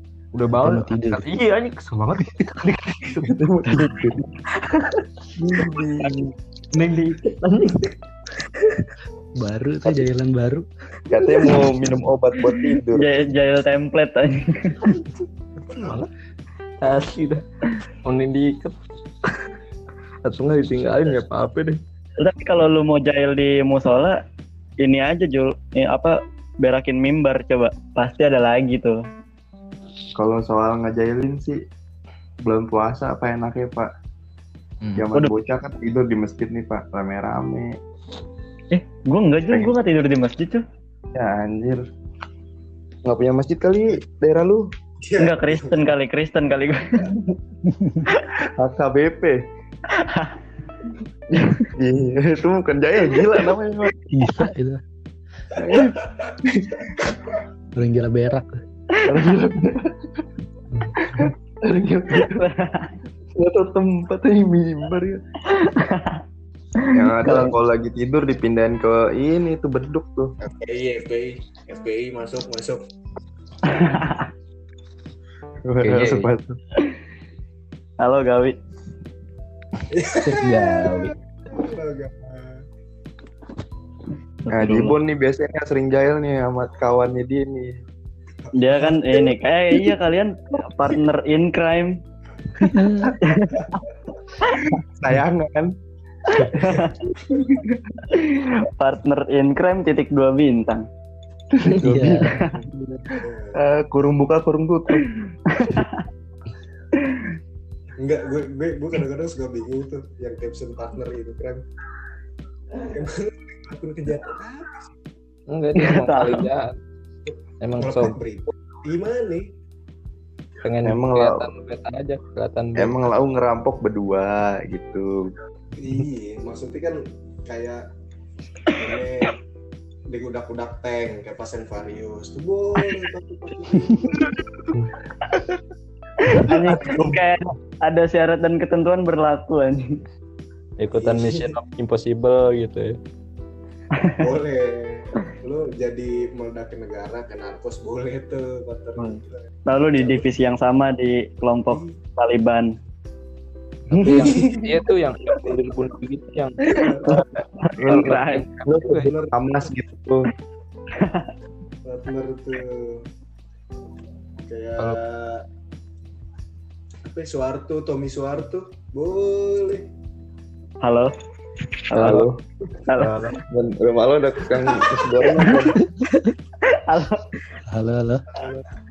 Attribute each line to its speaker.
Speaker 1: Udah bangun.
Speaker 2: Tidur.
Speaker 1: iya anjing kesel banget. Neng diikat anjing
Speaker 2: Baru tuh jalan baru.
Speaker 3: katanya mau minum obat buat tidur.
Speaker 4: Jahil template aja.
Speaker 1: asli dah. Neng diikat atau nggak ditinggalin nggak apa-apa deh.
Speaker 4: Tapi kalau lu mau jahil di musola, ini aja Jul, ini apa berakin mimbar coba. Pasti ada lagi tuh.
Speaker 3: kalau soal ngejailin sih belum puasa apa enaknya pak? Zaman
Speaker 4: Waduh.
Speaker 3: bocah kan tidur di masjid nih pak. Rame-rame.
Speaker 4: Eh, gua enggak Jul, gua nggak tidur di masjid tuh.
Speaker 3: ya anjir. Nggak punya masjid kali daerah lu?
Speaker 5: Ya,
Speaker 4: Enggak Kristen kali, Kristen kali gua.
Speaker 3: HKBP itu bukan jaya gila namanya.
Speaker 2: Bisa itu. Orang gila berak.
Speaker 3: Orang gila. Orang gila. Nggak tahu tempatnya mimbar ya. Yang ada kalau lagi tidur dipindahin ke ini tuh beduk tuh.
Speaker 5: FPI, FPI, FPI masuk, masuk.
Speaker 3: Masuk masuk.
Speaker 4: Halo Gawi.
Speaker 5: Astaga.
Speaker 3: Nah, Jibon nih biasanya sering jahil nih sama kawannya dia nih.
Speaker 4: Dia kan ini kayak iya kalian partner in crime.
Speaker 3: Sayangan.
Speaker 4: partner in crime titik dua bintang.
Speaker 2: Iya.
Speaker 3: Eh, kurung buka kurung tutup
Speaker 5: Enggak, gue gue gue kadang-kadang suka bingung tuh yang caption partner itu kan. Emang akun kejahatan
Speaker 1: Enggak dia emang paling jahat. Emang sob.
Speaker 5: Gimana nih?
Speaker 1: pengen
Speaker 3: Emang
Speaker 1: kelihatan beta aja, kelihatan beta.
Speaker 3: emang lau ngerampok berdua gitu
Speaker 5: Iya, maksudnya kan kayak ini digudak-gudak tank kayak pas Varius tuh boleh
Speaker 4: Anjing, kayak ada syarat dan ketentuan berlaku anjing.
Speaker 1: ikutan mission of impossible gitu ya.
Speaker 5: boleh lu jadi meledakin negara ke narkos boleh tuh
Speaker 4: Hmm. Lalu di divisi yang sama di kelompok Taliban.
Speaker 1: Tapi yang dia tuh yang yang bunuh-bunuh gitu yang
Speaker 4: Right.
Speaker 3: lu bener Hamas gitu
Speaker 5: partner tuh kayak apa ya, Suwarto Tommy Suwarto boleh
Speaker 4: Halo. Halo.
Speaker 3: halo
Speaker 4: Halo.
Speaker 3: dan rumah lo udah kan kan?
Speaker 4: Halo.
Speaker 2: Halo, halo.